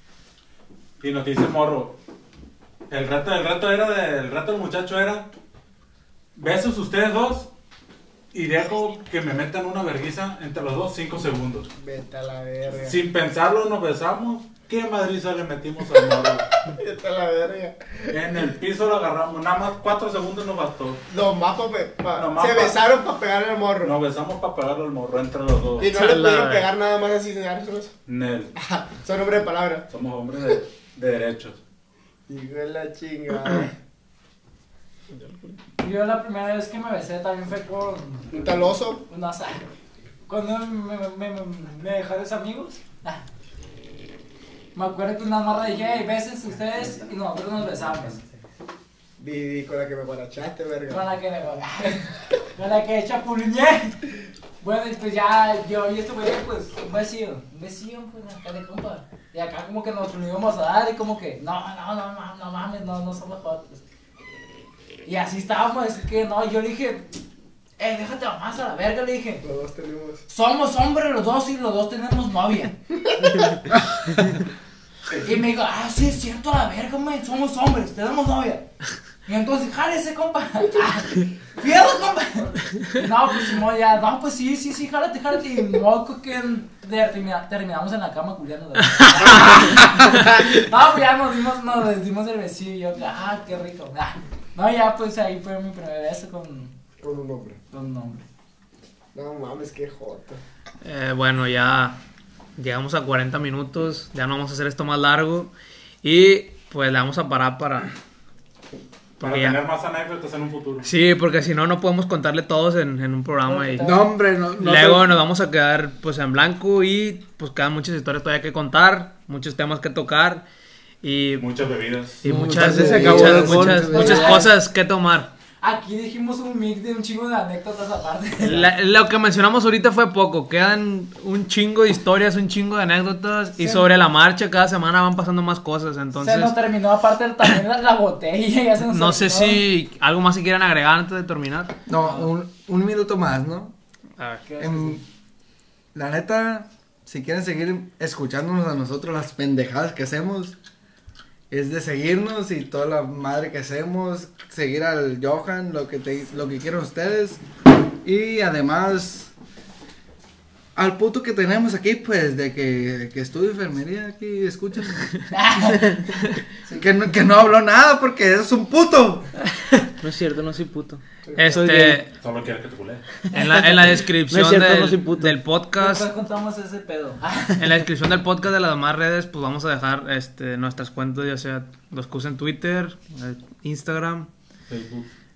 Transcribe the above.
y nos dice morro. El reto, el reto era de- el reto del muchacho era besos ustedes dos y dejo que me metan una verguiza entre los dos 5 segundos. Vete a la verga. Sin pensarlo nos besamos. ¿Qué madriza le metimos al morro? Vete a la verga. En el piso lo agarramos. Nada más 4 segundos nos bastó. Los mapas me- pa- Nomás se pa- besaron para pegarle al morro. Nos besamos para pagarlo al morro entre los dos. Y no A le la pudieron verga. pegar nada más así sin darse beso. Nel, Son hombres de palabra. somos hombres de, de derechos. Hijo de la chingada. Yo la primera vez que me besé también fue con Un taloso. una sa- cuando me, me, me, me dejaron los amigos, ah, me acuerdo que una morra dije, hey, besen ustedes y nosotros nos besamos. Viví con la que me guarachaste, Con verga. la que me con la que chapulineé. Bueno, y pues ya, yo y este güey, pues, un besillo, un besillo, pues, acá de compa. Y acá como que nos lo íbamos a dar y como que, no, no, no, no, no mames, no, no somos jotos. Y así estábamos, así que no, yo le dije, eh, déjate más a la verga, le dije. Los dos tenemos. Somos hombres los dos y los dos tenemos novia. y me dijo, ah, sí, es cierto, a la verga, güey, somos hombres, tenemos novia. Y entonces, jálese, compa. Ah, Fierro, compa. No, pues Simón, ya, no, pues sí, sí, sí, jálate, jálate. Y moco que termina- terminamos en la cama culiando. de- no, pues ya nos dimos, nos les dimos el besillo y yo, ah, qué rico. Ah, No, ya, pues ahí fue mi primer beso con, Con un hombre. con un hombre. No mames, qué jota. Eh, bueno, ya llegamos a 40 minutos. Ya no vamos a hacer esto más largo. Y pues le vamos a parar para. Para porque ya- tener más anécdotas en un futuro. Sí, porque si no, no podemos contarle todos en, en un programa. Y... No, hombre, no. no Luego te- nos vamos a quedar pues en blanco y pues quedan muchas historias todavía que contar, muchos temas que tocar y, Muchas bebidas. y No, muchas, entonces se muchas, acabó el gol, muchas- se muchas acabó. cosas que tomar. Aquí dijimos un mix de un chingo de anécdotas aparte. La- lo que mencionamos ahorita fue poco, quedan un chingo de historias, un chingo de anécdotas y Sí. sobre la marcha cada semana van pasando más cosas, se entonces nos terminó aparte también la, la botella. Ya se nos no sé terminó. si algo más que quieran agregar antes de terminar. No, un, un minuto más, ¿no? A ver. ¿Qué? Em, la neta, si quieren seguir escuchándonos a nosotros las pendejadas que hacemos, es de seguirnos y toda la madre que hacemos, seguir al Johan, lo que, te, lo que quieran ustedes. Y además, al puto que tenemos aquí, pues, de que, que estudia enfermería aquí, escuchen. que, no, que no habló nada porque es un puto. No es cierto, no soy puto. Soy Este, gay. Solo quiero que te culé. en la, en la descripción No es cierto, del- no soy puto. del podcast Después contamos ese pedo. Ah, En la descripción del podcast de las demás redes, pues vamos a dejar este, nuestras cuentas, ya sea los que en Twitter, eh, Instagram, Facebook.